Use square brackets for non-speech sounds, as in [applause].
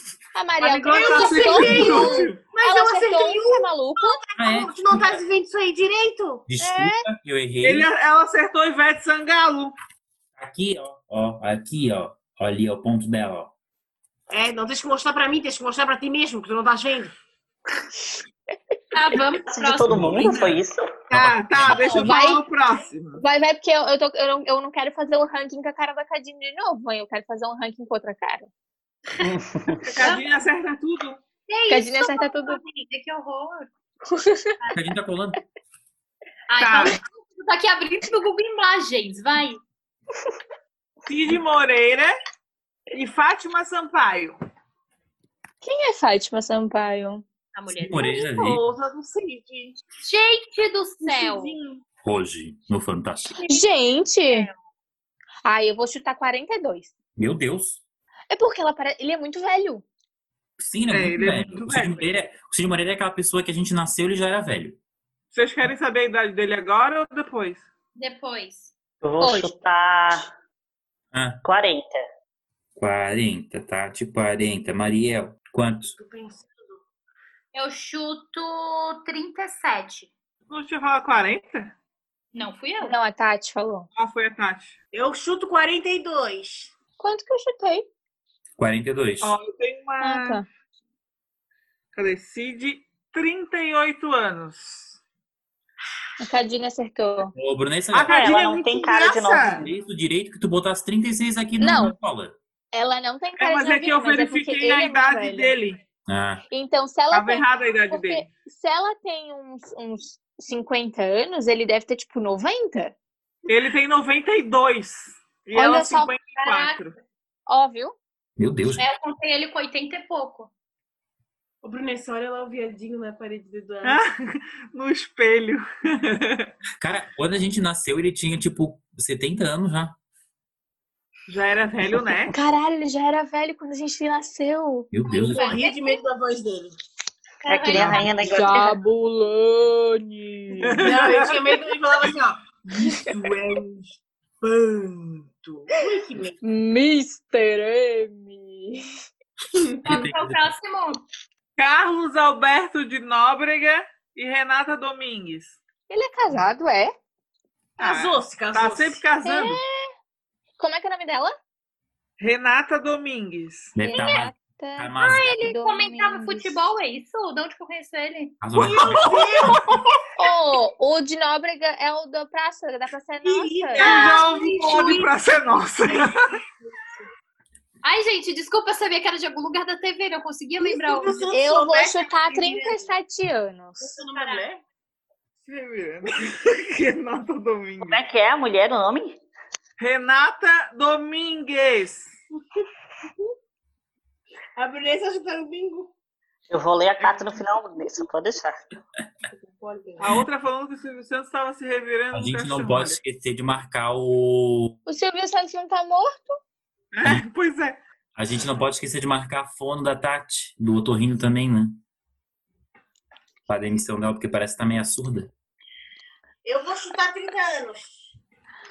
A Mas Mariel agora tá acertou acertei um. um. acertando. Mas ela eu acertou acertei um, tá maluco? Ah, é? um. Tu não tá vivendo isso aí direito? Desculpa, eu errei. Ele, é- ela acertou Ivete Sangalo. Aqui, ó. Ó, aqui, ó. Ó Ali, ó, o ponto dela, ó. É, não tens que mostrar pra mim, tens que mostrar pra ti mesmo, que tu não estás vendo. Tá, vamos pro Isso de próximo. todo mundo foi isso? Tá, Ah, tá, deixa eu Vai. falar o próximo. Vai, vai, porque eu, eu, tô- eu não, eu não quero fazer um ranking com a cara da Cadine de novo, mãe. Eu quero fazer um ranking com outra cara. A Cadine acerta tudo. É Cadine isso, acerta tudo. amiga, que horror. A Cadine tá [laughs] colando. É, Ai, Tá. tá. tá aqui abrindo no Google Imagens, vai. Cid Moreira e Fátima Sampaio. Quem é Fátima Sampaio? A mulher. é Moreira ali. Pô, eu não sei, gente. Gente do céu. Hoje, no Fantástico. Gente! Ai, eu vou chutar 42. Meu Deus. É porque ela parece. Ele é muito velho. Sim, né? É, muito ele é velho. muito o, Cid velho. Moreira, é- o Cid Moreira é aquela pessoa que a gente nasceu ele já era velho. Vocês querem saber a idade dele agora ou depois? Depois. Eu vou Hoje. chutar Ah, 40. 40, tá? De 40. Mariel, quanto? Tô pensando. Eu chuto 37. Não tinha falado 40? Não fui eu. Não, a Tati falou. Ah, foi a Tati. Eu chuto 42. Quanto que eu chutei? 42. Ó, eu tenho uma. Ah, tá. Cadê? Cid, 38 anos. A Cadine acertou. Ô, Brunessa, A Cadine Ah, ela é não muito tem cara de engraçada. novinha. desde o direito que tu botasse 36 aqui no Não. na cola. Ela não tem cara É, mas de é que eu novinha, mas é porque verifiquei ele é a muito idade velho. dele. Ah, Então, se ela Tava tem errada a idade Porque dele. se ela tem uns, uns 50 anos, ele deve ter tipo 90. Ele tem 92. E Olha ela só, 54. Óbvio. meu Deus. É, eu contei ele com 80 e pouco. O Brunessa, olha lá o viadinho na parede do Eduardo. no espelho. Cara, quando a gente nasceu, ele tinha tipo 70 anos já. Já era velho, [laughs] né? Caralho, ele já era velho quando a gente nasceu. Meu Deus. Eu morria de medo da voz dele. É que nem a rainha da Inglaterra. Jabulani. Não, eu tinha medo e falava assim, ó. Isso é um espanto. Ui, que medo. Mr. M. Ele Vamos tem- ao próximo. Carlos Alberto de Nóbrega e Renata Domingues. Ele é casado, é? Casou-se, casou-se. Tá sempre casando. Como é que é o nome dela? Renata Domingues. Deve estar mais. Tá mais Ele comentava futebol, é isso? De onde que eu conheço ele? mais ou menos. Oh, o de Nóbrega é o da praça, da praça é Eu nossa. já ouvi pode pra ser nossa. Ai, gente, desculpa, eu sabia que era de algum lugar da TV, não [laughs] conseguia lembrar. onde. Se você Eu vou soubesse, chutar 37 anos. você não é? [laughs] Renata Domingues. Como é que é a mulher, o nome? Renata Domingues. A Brunessa chutar o bingo. Eu vou ler a carta É. no final, só pode deixar. A outra falando que o Silvio Santos estava se revirando. A no [laughs] gente não caixão, pode olha. esquecer de marcar o. O Silvio Santos não tá morto? É, pois é. A gente não pode esquecer de marcar a fono da Tati, do Otorrino também, né? Para a demissão dela, porque parece que tá meio surda. Eu vou chutar 30 anos.